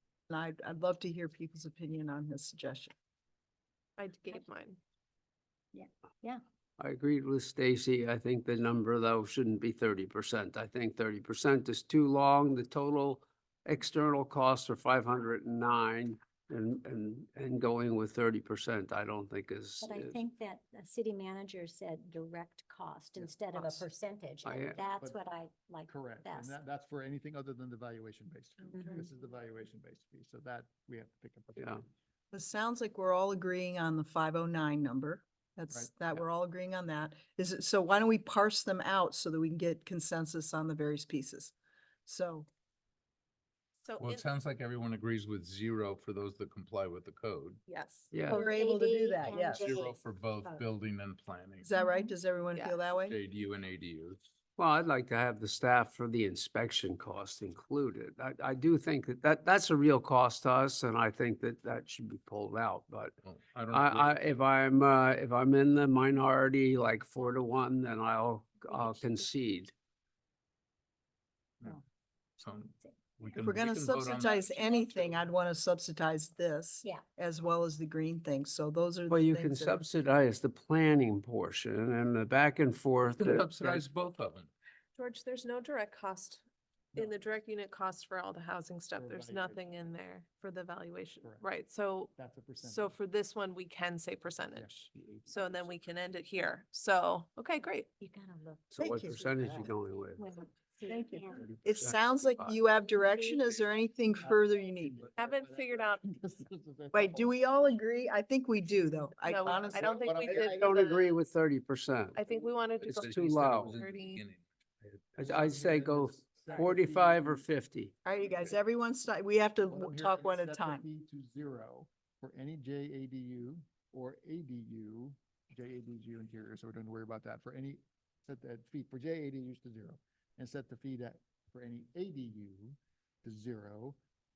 And I'd, I'd love to hear people's opinion on his suggestion. I gave mine. I agreed with Stacy. I think the number though shouldn't be thirty percent. I think thirty percent is too long. The total external costs are five hundred and nine and, and, and going with thirty percent, I don't think is. But I is- think that the city manager said direct cost Yeah, instead of a cost. percentage, I, and uh, that's but- what I like Correct, and best. that, that's for anything other than the valuation-based fee. Mm-hmm. Mhm. This is the valuation-based fee, so that we have to pick up. Yeah. It sounds like we're all agreeing on the five oh nine number. That's, that yeah. we're all agreeing on that. Is it, so why don't we parse them out so that we can get consensus on the various pieces? So, So. Well, in- it sounds like everyone agrees with zero for those that comply with the code. Yes. Yeah, For We're able to do AD that, and yes. Zero JD. for both Both. building and planning, is that right? Mhm. Does everyone feel that way? ADU and ADUs. well, I'd like to have the staff for the inspection cost included. I, I do think that, that, that's a real cost to us and I think that that should be pulled out, but Well, I don't. I, I, agree. if I'm, uh, if I'm in the minority, like four to one, then I'll, think it I'll should be- concede. So Um, we If can- we're we gonna can vote on that subsidize if you want anything, to. I'd want to subsidize this. Yeah. As well as the green thing. So those are. Well, the you can things that- subsidize the planning portion and the back and forth. that- that- Subsidize both of them. George, there's no direct cost in No. the direct unit cost for all the housing stuff. For There's valuation. nothing in there for the valuation, Correct. right? So, That's a percentage. so for this one, we can say percentage. So then we can end it here. So, okay, great. You gotta look. So Thank what you. percentage you going with? when the city Thank you. manager- It sounds like you have direction. Is there anything further you need? Haven't figured out- Wait, do we all agree? I think we do though. I No, we- I honestly, don't think what we I'm- did. I don't the- agree with thirty percent. I think we wanted to It's go just to too low. thirty. I'd say go Forty-five or fifty. all right, you guys, everyone, stop. we have to w- talk one at a time. To zero for any JADU or ADU, JADU interior, so we don't worry about that, for any, set that fee, for JADUs to zero. And set the fee that, for any ADU to zero,